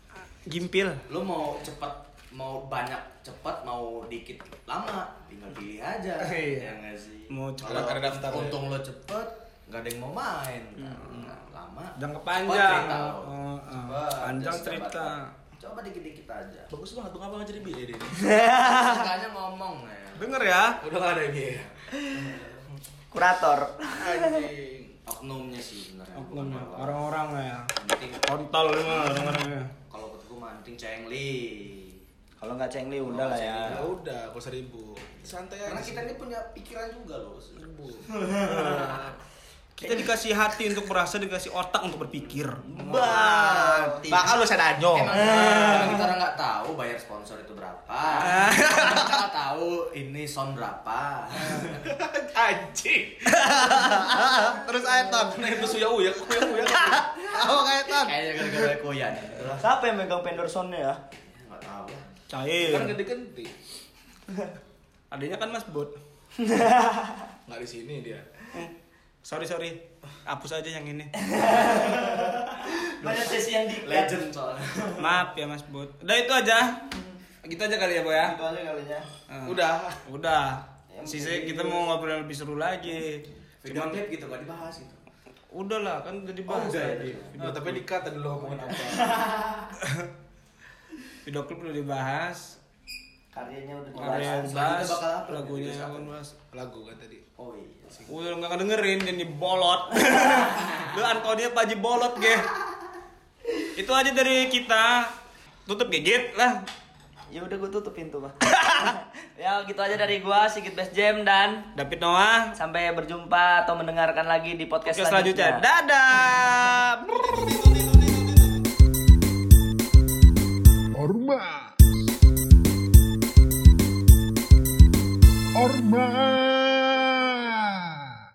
Gimpil. Lu mau cepet, mau banyak cepet, mau dikit lama, tinggal pilih aja. Iya. Ya nggak sih. Mau Kalau cepet. Ada daftar ya? untung lo cepet, nggak ada yang mau main. Nah, lama. Jangka cepet panjang. cerita lo. Oh, oh. Cepet, Panjang cerita. Coba dikit-dikit aja. bagus banget tuh abang jadi biaya deh Seenggaknya ngomong ya. Denger ya. udah gak ada biaya Kurator. anjing Oknumnya sih sebenarnya. Oknumnya. Bukan Orang-orang ya. Penting Kontol mah orang-orangnya. kalau kata gue manting cengli. Kalau nggak cengli udah lah ya. ya udah kok seribu santai aja Karena kita ini punya pikiran juga loh. seribu Kita dikasih hati untuk merasa, dikasih otak untuk berpikir. Mati. bakal lu sedanyo Emang, emang kita orang nggak tahu bayar sponsor itu berapa. kita nggak tahu ini sound berapa. anjing Terus ayo ton. nah itu suya uya uya uya Apa kayak ton? Kayaknya gara-gara koyan. Siapa yang megang vendor soundnya ya? Nggak tahu. Cair. kan gede gede Adanya kan Mas Bot. nggak di sini dia Sorry sorry. Hapus aja yang ini. Banyak sesi yang di Legend soalnya. Maaf ya Mas Bot. Udah itu aja. Gitu aja kali ya, Boy ya. Itu aja kalinya. Eh, udah Udah. Sisa kita mau ngobrol lebih seru lagi. Video Cuman klip gitu nggak dibahas gitu. udah lah kan udah dibahas udah ya, tadi. Nah, tapi dikat tadi lu ngomongin apa Video klip udah dibahas. Karyanya udah Karya dibahas. yang selanjutnya bahas, bakal apa? lagunya Video akan bahas. lagu kan tadi Oh iya sih. Udah nggak dengerin jadi bolot. Lu Antonia Paji bolot ge. Itu aja dari kita. Tutup gigit lah. Ya udah gue tutup pintu mah. ya gitu aja dari gua Sigit Best Jam dan David Noah. sampai berjumpa atau mendengarkan lagi di podcast, Oke selanjutnya. selanjutnya. Dadah. Ormas. Ormas.